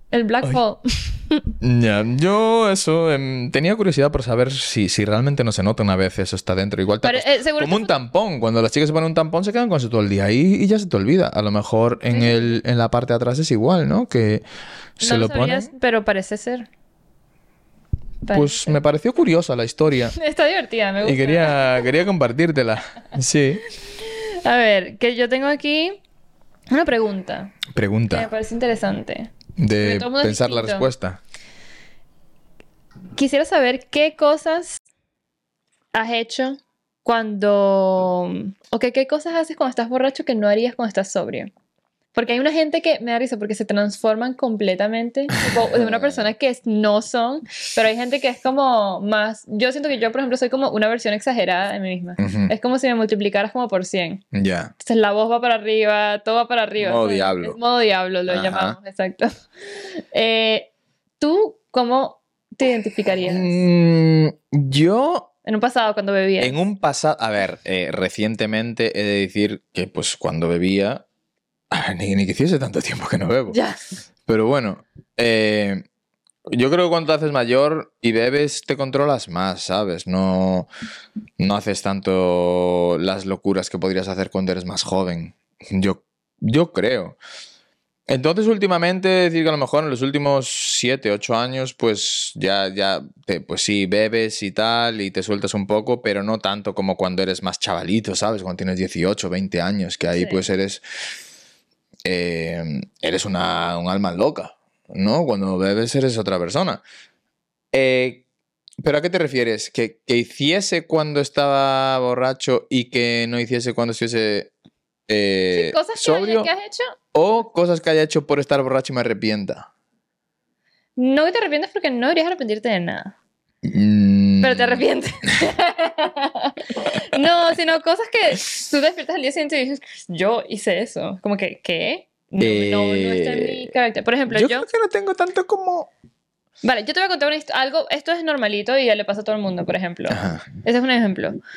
El black Ay. hole. Ya, yo eso, em, tenía curiosidad por saber si, si realmente no se nota una vez eso está dentro. Igual te Pero, acost- eh, seguro como que un tampón. Cuando las chicas se ponen un tampón se quedan con eso todo el día y, y ya se te olvida. A lo mejor en, el, en la parte de atrás es igual, ¿no? Que se no lo, lo sabías, ponen. pero parece ser. Pues Parece. me pareció curiosa la historia Está divertida, me gusta. y quería, quería compartírtela. Sí. A ver, que yo tengo aquí una pregunta que me Pregunta parece interesante. de Porque todo el mundo es pensar la distinto. respuesta. Quisiera saber qué cosas has hecho cuando... O que qué cosas haces cuando estás borracho que no harías cuando estás sobrio. Porque hay una gente que me da risa porque se transforman completamente tipo, de una persona que es- no son, pero hay gente que es como más... Yo siento que yo, por ejemplo, soy como una versión exagerada de mí misma. Ujú. Es como si me multiplicaras como por 100. Ya. Entonces la voz va para arriba, todo va para arriba. Modo ¿sabes? diablo. Es modo diablo, lo Ajá. llamamos, exacto. Eh, ¿Tú cómo te identificarías? Mm, yo En un pasado, cuando bebías. En un pasado, a ver, eh, recientemente he de decir que pues cuando bebía, ni, ni que hiciese tanto tiempo que no bebo. Ya. Pero bueno, eh, yo creo que cuando te haces mayor y bebes te controlas más, ¿sabes? No, no haces tanto las locuras que podrías hacer cuando eres más joven. Yo, yo creo. Entonces, últimamente, decir que a lo mejor en los últimos 7, 8 años, pues ya, ya, te- pues sí, bebes y tal, y te sueltas un poco, pero no tanto como cuando eres más chavalito, ¿sabes? Cuando tienes 18, 20 años, que ahí Sí. pues eres, eh, eres una, un alma loca, ¿no? Cuando bebes eres otra persona. Eh, ¿Pero a qué te refieres? ¿Que, que hiciese cuando estaba borracho y que no hiciese cuando estuviese eh, Sí, cosas que, sobrio? haya- que has hecho, O cosas que haya hecho por estar borracho y me arrepienta. no te arrepientes porque no deberías arrepentirte de nada. Mm, Pero te arrepientes. no, sino cosas que tú despiertas al día siguiente y dices, yo hice eso. Como que, ¿qué? No, no, no está en mi Eh, carácter. Por ejemplo, Yo yo creo que no tengo tanto como... Vale, yo te voy a contar una hist- algo. Esto es normalito y ya le pasa a todo el mundo, por ejemplo. Ajá. Ese es un ejemplo.